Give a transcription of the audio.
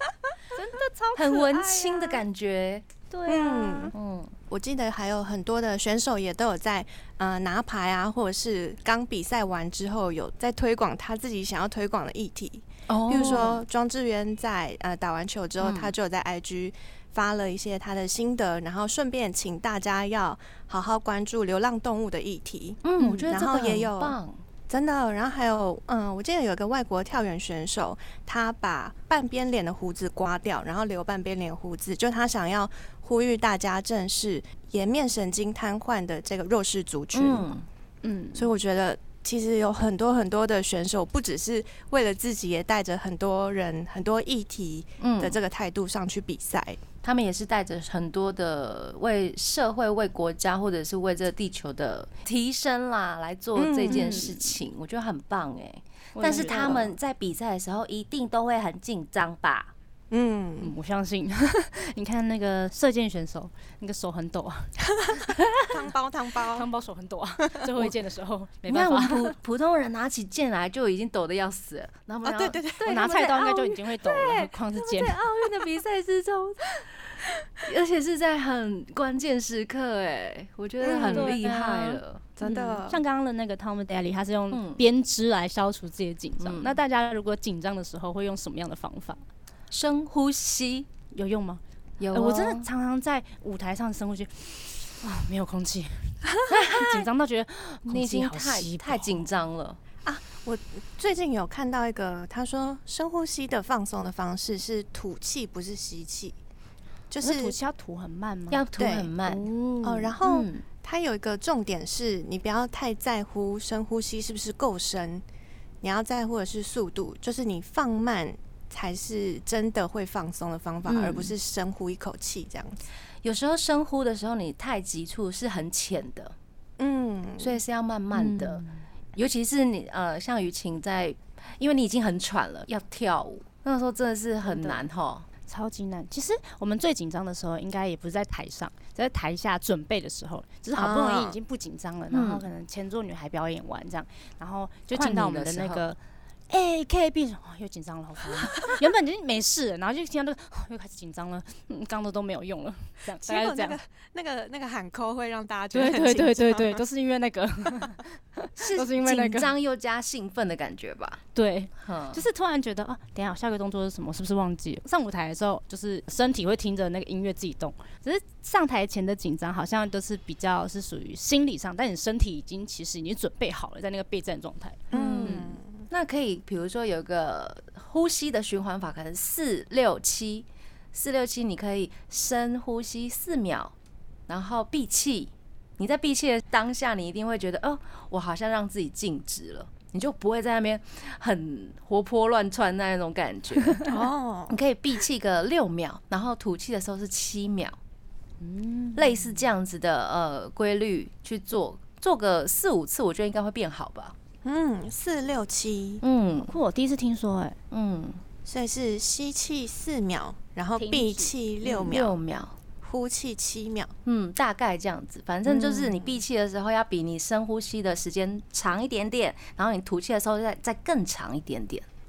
很文青的感觉。对啊嗯，嗯，我记得还有很多的选手也都有在呃拿牌啊，或者是刚比赛完之后有在推广他自己想要推广的议题，哦比如说庄智渊在呃打完球之后，嗯他就有在 IG 发了一些他的心得，然后顺便请大家要好好关注流浪动物的议题，嗯，我觉得然这后个也很有棒。真的。然后还有嗯、呃我记得有一个外国跳远选手，他把半边脸的胡子刮掉，然后留半边脸胡子，就他想要呼吁大家正视颜面神经瘫痪的这个弱势族群。嗯，嗯，所以我觉得其实有很多很多的选手，不只是为了自己，也带着很多人、很多议题嗯的这个态度上去比赛。他们也是带着很多的为社会、为国家，或者是为这个地球的提升啦，来做这件事情，我觉得很棒哎、我也但是觉得他们在比赛的时候一定都会很紧张吧？嗯，嗯，我相信。 你看那个射箭选手，那个手很抖啊，汤包汤包，汤包手很抖 啊，最后一箭的时候没你看办我法们。普 普通人拿起剑来就已经抖得要死了，然后啊，对对对，对，我拿菜刀应该就已经会抖了，何况是在剑。奥运的比赛之中，而且是在很关键时刻哎、我觉得嗯很对厉害啊了。真的，像刚刚的那个 Tom Daly，他是嗯用编织来消除自己的紧张。嗯那大家如果紧张的时候会用什么样的方法？深呼吸，哎有用吗？有、啊哦呃我真的常常在舞台上深呼吸，啊，没有空气，紧张到觉得空你已气经好太稀太薄紧张了。最近有看到一个，他说深呼吸的放松的方式是吐气，不是吸气，就可是是吐气要吐很慢吗？要吐对很慢。哦，然后后嗯它有一个重点是，你不要太在乎深呼吸是不是够深，你要在乎的是速度，就是你放慢才是真的会放松的方法，嗯而不是深呼一口气这样子。有时候深呼的时候，你太急促是很浅的，嗯，所以是要慢慢的。尤其是你呃，像雨晴在，因为你已经很喘了，要跳舞，那个时候真的是很难哈。超级难。其实我们最紧张的时候，应该也不是在台上，在台下准备的时候，只是好不容易已经不紧张了，然后可能前座女孩表演完这样，然后就进到我们的那个哎 KB，哦又紧张了，好烦 啊。原本已经没事了，然后就听到这个、 哦又开始紧张了，嗯，刚的都没有用了，这样结大概果是这那样个。那个那个喊扣会让大家觉对得对对对对，对，都是因为那个， 是 都是因为那个紧张又加兴奋的感觉吧？对，嗯，就是突然觉得啊，等一下我下个动作是什么？我是不是忘记了？上舞台的时候，就是身体会听着那个音乐自己动，只是上台前的紧张好像都是比较是属于心理上，但你身体已经其实已经准备好了，在那个备战状态。嗯，那可以，比如说有一个呼吸的循环法，可能四六七，四六七，你可以深呼吸四秒，然后闭气。你在闭气的当下，你一定会觉得，哦，我好像让自己静止了，你就不会在那边很活泼乱窜那种感 觉。哦你，可以闭气个六秒，然后吐气的时候是七秒，嗯，类似这样子的呃规律去做，做个四五次，我觉得应该会变好吧。嗯，四六七，嗯酷，我第一次听说、哎，嗯，所以是吸气四秒，然后停闭止气六六秒，秒，呼气七秒。嗯，大概这样子，反正就是你闭气的时候要比你深呼吸的时间长一点点，然后你吐气的时候再再更长一点点。